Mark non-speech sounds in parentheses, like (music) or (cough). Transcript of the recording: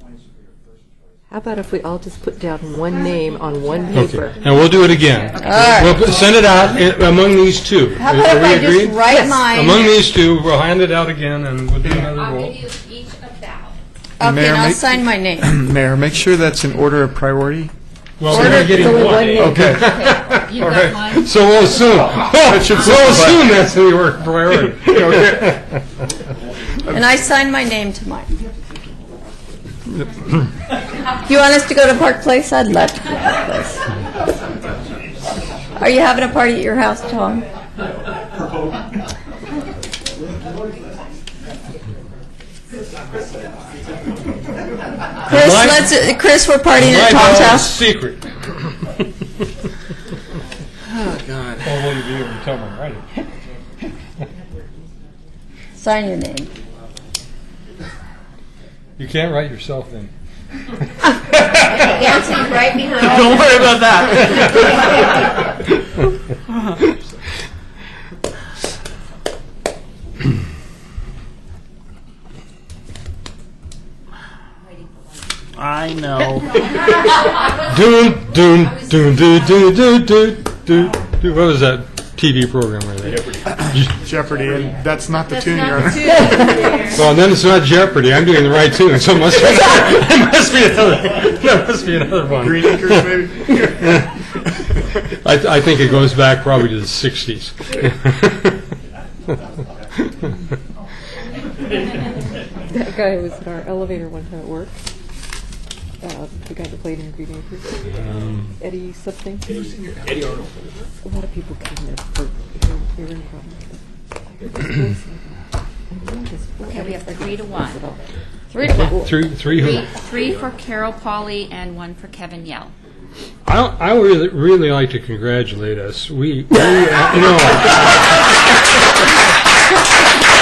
How about if we all just put down one name on one Okay, paper? and we'll do it again. right. We'll put- send it out i- among these two. How Are- about are if we I just agreed? write mine? Among these two, we'll hand it out again, and we'll do another I'll roll. give you each a ballot. Okay, Mayor, and I'll make- sign my name. (clears throat) Mayor, make sure that's in order of priority. Well, we're only getting one. Okay. You got mine? So we'll assume, (laughs) we'll assume that's the work priority. And I sign my name to mine. You want us to go to Park Place? I'd love to go to Park Place. Are you having a party at your house, Tom? Chris, My- let's, Chris, we're partying My at Tom's ballot's house. secret. Oh, God. All one of you are coming, right? Sign your name. You can't write yourself in. right behind. (laughs) don't worry about that. I know. Doon, doon, doon, doon, doon, doon, doon, doon, doon. What was that TV program right there? Jeopardy, and that's not the tune you're on. Well, then it's not Jeopardy. I'm doing the right tune, so it must be, (laughs) it must be another, there must be another one. Green Acres, maybe? (laughs) I, I think it goes back probably to the 60s. That guy was in our elevator one time at work. Uh, the guy that played in Green Acres. Eddie something. Um, Eddie, Arnold. A lot of people came there for hearing problems. but I heard his voice, and I loved his voice. Okay, we have three to one. Three to (laughs) one. Three, three Three, who? three for Carol Pauley and one for Kevin Yell. I, I would really, really like to congratulate us. We, we uh, you know,